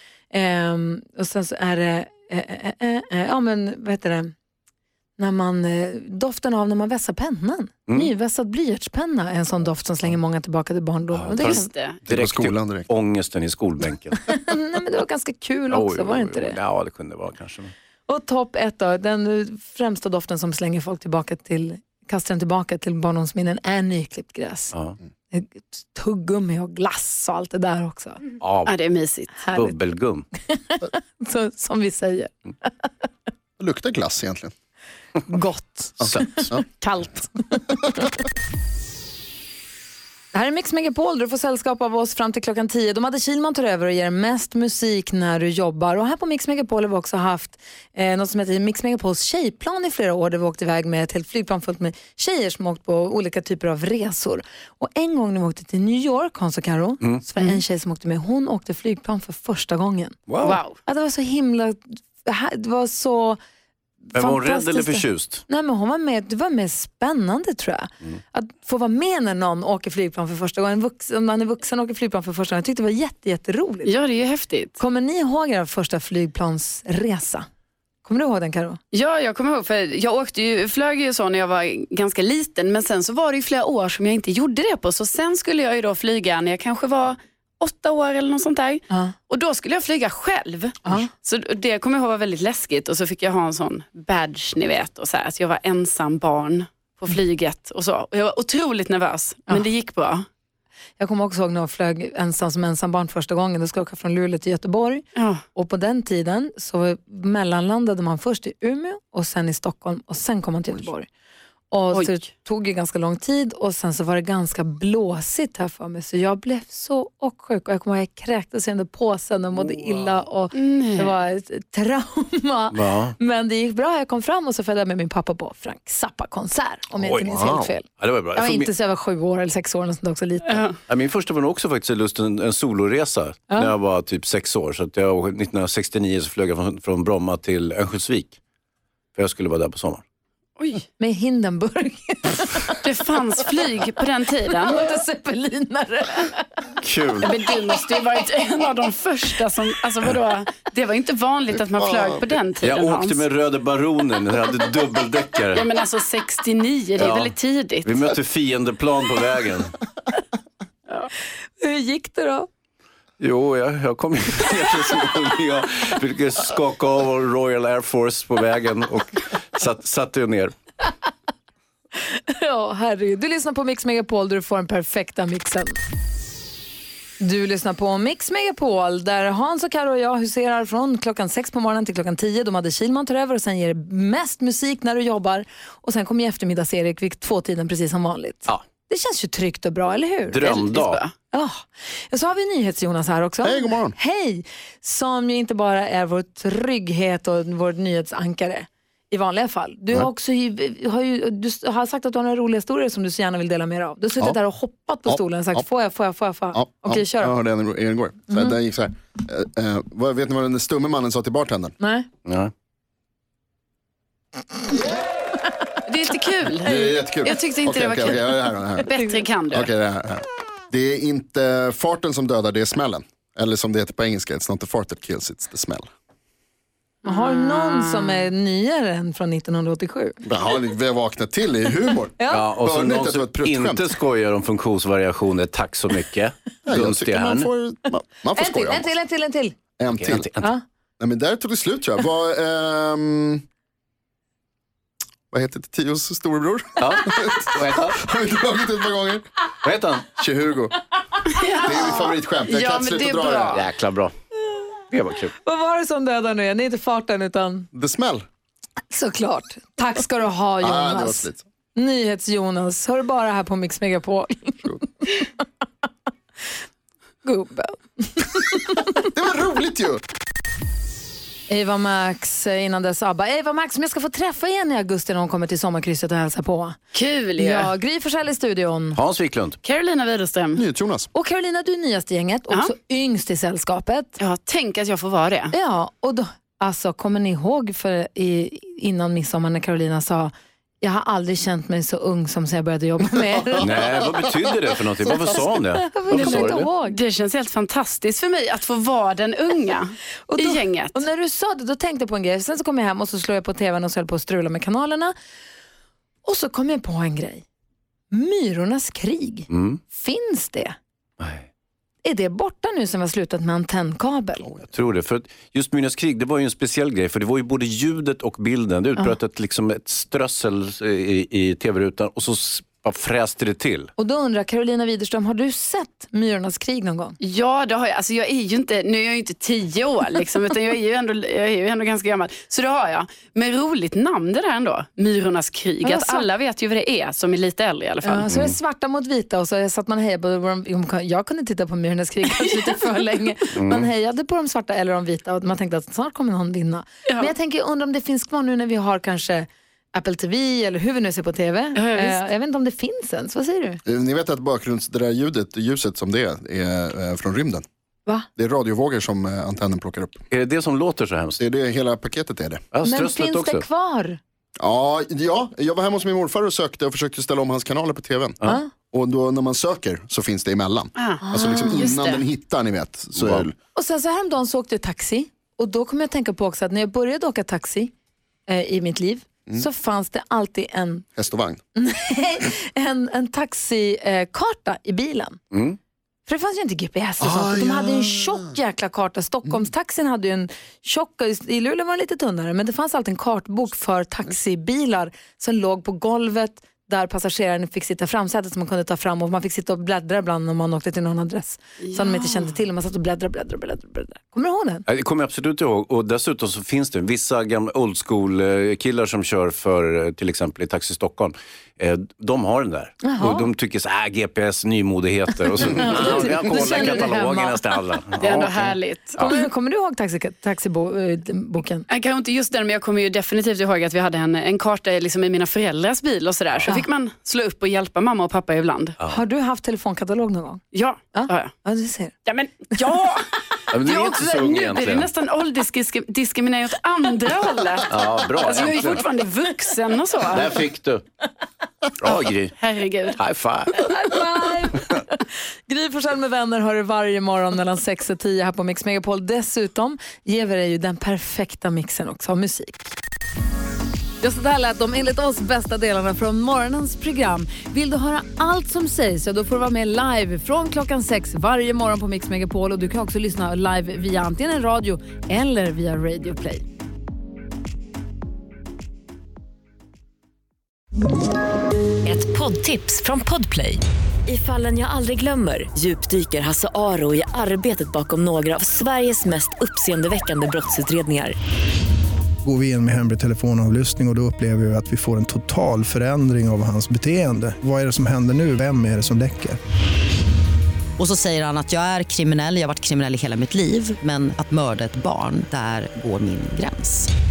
Ehm, och sen så är det, eh, eh, eh, eh, ja men vad heter det, när man, eh, doften av när man vässar pennan. Mm. Nyvässad blyertspenna är en sån doft som slänger många tillbaka till barndomen. det, är Just ganska, det. Direkt på till skolan direkt. Ångesten i skolbänken. nej, men det var ganska kul Oj, också, var oj, det inte oj. det? Mm. Ja, det kunde vara kanske. Och topp ett då, den eh, främsta doften som slänger folk tillbaka till kastar den tillbaka till barndomsminnen är nyklippt gräs. Ja. tuggummi och glass och allt det där också. Ja, Ja, det är mysigt. Härligt, bubbelgum. så, som vi säger. Det luktar glass egentligen. Gott, Sött. kallt. Det här är Mix Megapol, du får sällskap av oss fram till klockan 10. De hade Kilman tar över och ger mest musik när du jobbar. Och här på Mix Megapol har vi också haft eh, något som heter Mix Megapols tjejplan i flera år där vi åkte iväg med ett helt flygplan fullt med tjejer som åkt på olika typer av resor. Och en gång när vi åkte till New York, Hans och Karo, Mm. så var det en tjej som åkte med. Hon åkte flygplan för första gången. Wow. Ja, det var så himla... Det var så... Men var hon rädd eller fantastiskt. förtjust? Nej, men hon var med, det var mer spännande tror jag. Att få vara med när någon åker flygplan för första gången. En vuxen, om man är vuxen och åker flygplan för första gången. Jag tyckte det var jätte, jätteroligt. Ja, det är ju häftigt. Kommer ni ihåg er första flygplansresa? Kommer du ihåg den Karo? Ja, jag kommer ihåg, för jag åkte ju, flög ju så när jag var ganska liten, men sen så var det ju flera år som jag inte gjorde det på. Så sen skulle jag ju då flyga när jag kanske var åtta år eller något sånt där. Ja. Och då skulle jag flyga själv. Så det kommer jag ihåg var väldigt läskigt. Och så fick jag ha en sån badge, ni vet. Och så här, att jag var ensam barn på flyget och så. Och jag var otroligt nervös, men det gick bra. Jag kommer också ihåg när jag flög ensam som ensambarn första gången. Då skulle jag åka från Luleå till Göteborg. Ja. Och på den tiden så mellanlandade man först i Umeå och sen i Stockholm och sen kom man till Göteborg. Och Oj. så det tog ju ganska lång tid och sen så var det ganska blåsigt här för mig så jag blev så åksjuk och jag kommer ihåg att jag kräktes under påsen och mådde illa och det var ett trauma. Ja. Men det gick bra, jag kom fram och så följde jag med min pappa på Frank Zappa-konsert om jag inte minns helt fel. Ja, det var bra. Jag var För inte så jag var sju år eller sex år eller sånt där, också lite. Ja. min, min första var nog också faktiskt lust en, en soloresa när jag var typ sex år. Så att jag, 1969 så flög jag från, från Bromma till Örnsköldsvik. För jag skulle vara där på sommaren. Oj, Med Hindenburg, det fanns flyg på den tiden. inte zeppelinare. Kul. Men du måste ju varit en av de första som, alltså vadå, det var inte vanligt att man flög på den tiden Jag åkte Hans. med Röde Baronen, jag hade Ja dubbeldäckare. men alltså 69, det är Ja. väldigt tidigt. Vi mötte fiendeplan på vägen. Hur gick det då? Jo, jag, jag kom ju Jag fick skaka av Royal Air Force på vägen och satt, satte ju ner. Ja, herregud. Du lyssnar på Mix Megapol där du får den perfekta mixen. Du lyssnar på Mix Megapol där Hans och Karo och jag huserar från klockan sex på morgonen till klockan tio. De hade Kilman tar över och sen ger det mest musik när du jobbar. Och sen kommer ju eftermiddags-Erik vid tvåtiden precis som vanligt. Ja. Det känns ju tryggt och bra, eller hur? Drömdag. Ja. Och så har vi NyhetsJonas här också. Hej, god morgon. Hej! Som ju inte bara är vår trygghet och vårt nyhetsankare i vanliga fall. Du har, också, ju- har ju, du har sagt att du har några roliga historier som du så gärna vill dela med dig av. Du har suttit Ja. där och hoppat på Ja, stolen och sagt ja. får jag, får jag, får jag? Får jag? Ja, Okej, ja, kör Jag då. Mm. hörde en en igår. Så Den gick så här. Eh, eh, vad, vet ni vad den stumme mannen sa till bartendern? Nej. Ja. Det är inte kul. Eh, Det är jättekul. Jag tyckte inte Okej, det var okej, kul. okej, ja, det här, då, det här. Bättre kan du. Okej, det här, det här. Det är inte farten som dödar, det är smällen. Eller som det heter på engelska, it's not the fart that kills, it's the smell. Man har någon som är nyare än från 1987. Jaha, ni har vaknat till i humor. Ja, och så Hörde någon inte att det var som ett pruttskämt? inte skojar om funktionsvariationer, tack så mycket. Ja, jag Dunstiga tycker man herrn. får, man, man får En till, skoja. en till, en till, en till. Okej, En en till. till, en till. Ja. Nej, men där tog det slut tror jag. Vad, ehm, vad heter det? Tios storebror? Ja. Vad heter han? Har vi dragit ut ett par gånger? Vad heter han? Tje-Hugo. Det är mitt favoritskämt. Jag Ja, kan inte men sluta det är dra bra. det. Jäkla bra. Det var kul. Vad var det som dödade nu igen? Det är inte farten utan... The smell. Såklart. Tack ska du ha Ah, det var Jonas. slut. NyhetsJonas, hör bara här på Mix Megapol. Gubben. Det var roligt ju. Eva Max, eh, innan dess ABBA. Eva Max som jag ska få träffa igen i augusti när hon kommer till sommarkrysset och hälsa på. Kul ju. Ja, Gry Forssell i studion. Hans Wiklund. Carolina Widerström. Jonas. Och Carolina, du är nyast i gänget, också yngst i sällskapet. Ja, tänk att jag får vara det. Ja, och då, alltså kommer ni ihåg för i, innan midsommar när Carolina sa jag har aldrig känt mig så ung som sen jag började jobba med er. Nej, vad betyder det för någonting? Varför sa hon det? Jag kommer du inte ihåg. Det känns helt fantastiskt för mig att få vara den unga Och då- i gänget. Och när du sa det, då tänkte jag på en grej. Sen så kom jag hem och så slog jag på tvn och så höll på att strula med kanalerna. Och så kom jag på en grej. Myrornas krig, Mm. finns det? Nej, Är det borta nu som vi har slutat med antennkabel? jag tror det. För att just Myrornas krig, det var ju en speciell grej. För det var ju både ljudet och bilden. Det utbröt ett, liksom ett strössel eh, i, i tv-rutan och så s- Bara fräste det till. Och då undrar Carolina Widerström, har du sett Myrornas krig någon gång? Ja, det har jag. Alltså, jag är ju inte, nu är jag ju inte tio år, liksom, utan jag är, ju ändå, jag är ju ändå ganska gammal. Så det har jag. Men roligt namn det där ändå, Myrornas krig. Ja, att så- alla vet ju vad det är som är lite äldre i alla fall. Ja, så Alltså, är det svarta mot vita och så satt man och hejade på dem. Jo, Jag kunde titta på Myrornas krig kanske lite för länge. Mm. Man hejade på de svarta eller de vita och man tänkte att snart kommer någon vinna. Men jag tänker, undrar om det finns kvar nu när vi har kanske Apple TV eller hur vi nu ser på TV. Ja, visst. Eh, jag vet inte om det finns ens, vad säger du? Eh, Ni vet att bakgrunds, det där ljudet, ljuset som det är, är eh, från rymden. Va? Det är radiovågor som eh, antennen plockar upp. Är det det som låter så hemskt? Det är det, hela paketet är det. Ja, Men strösslet finns också. det kvar? Ja, ja, jag var hemma hos min morfar och sökte och försökte ställa om hans kanaler på tvn. Ja. Och då när man söker så finns det emellan. Ah. Alltså liksom just innan det. den hittar ni vet. Så Wow. är- Och sen så häromdagen så åkte jag taxi och då kom jag att tänka på också att när jag började åka taxi eh, i mitt liv Mm. så fanns det alltid en häst och vagn. en, en taxikarta eh, i bilen. Mm. För det fanns ju inte GPS och Ah, sånt. De ja. hade en tjock jäkla karta. Stockholmstaxin hade ju en tjock, i Luleå var den lite tunnare, men det fanns alltid en kartbok för taxibilar som låg på golvet där passageraren fick sitta i framsätet som man kunde ta fram och man fick sitta och bläddra ibland om man åkte till någon adress som de inte kände till. Man satt och bläddrade, bläddrade, bläddrade. bläddrade. Kommer du ihåg den? Nej, Det kommer jag absolut ihåg. Och dessutom så finns det vissa gamla old school-killar som kör för eh, till exempel i Taxi Stockholm. Eh, De har den där. Jaha. Och de tycker så här, GPS, nymodigheter. Och så, ja, jag Du känner kollar dig hemma. katalogen nästan alla. Det är ändå Ja, härligt. Kommer, du- kommer du ihåg taxi, eh, taxiboken? Jag kanske inte just den, men jag kommer ju definitivt ihåg att vi hade en, en karta i- liksom, i mina föräldrars bil och sådär. Så fick man slå upp och hjälpa mamma och pappa ibland. Har du haft telefonkatalog någon gång? Ja, Ja. ja. ja. Ja, du ser. ja men ja! Ja, men du är Jag inte också- så ung nu blir det egentligen. nästan åldersdiskriminering åt andra hållet. Ja, bra. Alltså, jag är ju äntligen. fortfarande vuxen och så. Där fick du. Bra Gry. Herregud. High five. Gry Forssell med vänner hör du varje morgon mellan 6 och 10 här på Mix Megapol. Dessutom ger vi dig ju den perfekta mixen också av musik. Just det här lät de enligt oss bästa delarna från morgonens program. Vill du höra allt som sägs så då får du vara med live från klockan sex varje morgon på Mix Megapol och du kan också lyssna live via antingen radio eller via Radio Play. Ett poddtips från Podplay. I fallen jag aldrig glömmer djupdyker Hasse Aro i arbetet bakom några av Sveriges mest uppseendeväckande brottsutredningar. går vi in med hemlig telefonavlyssning och, och då upplever vi att vi får en total förändring av hans beteende. Vad är det som händer nu? Vem är det som läcker? Och så säger han att jag är kriminell, jag har varit kriminell i hela mitt liv men att mörda ett barn, där går min gräns.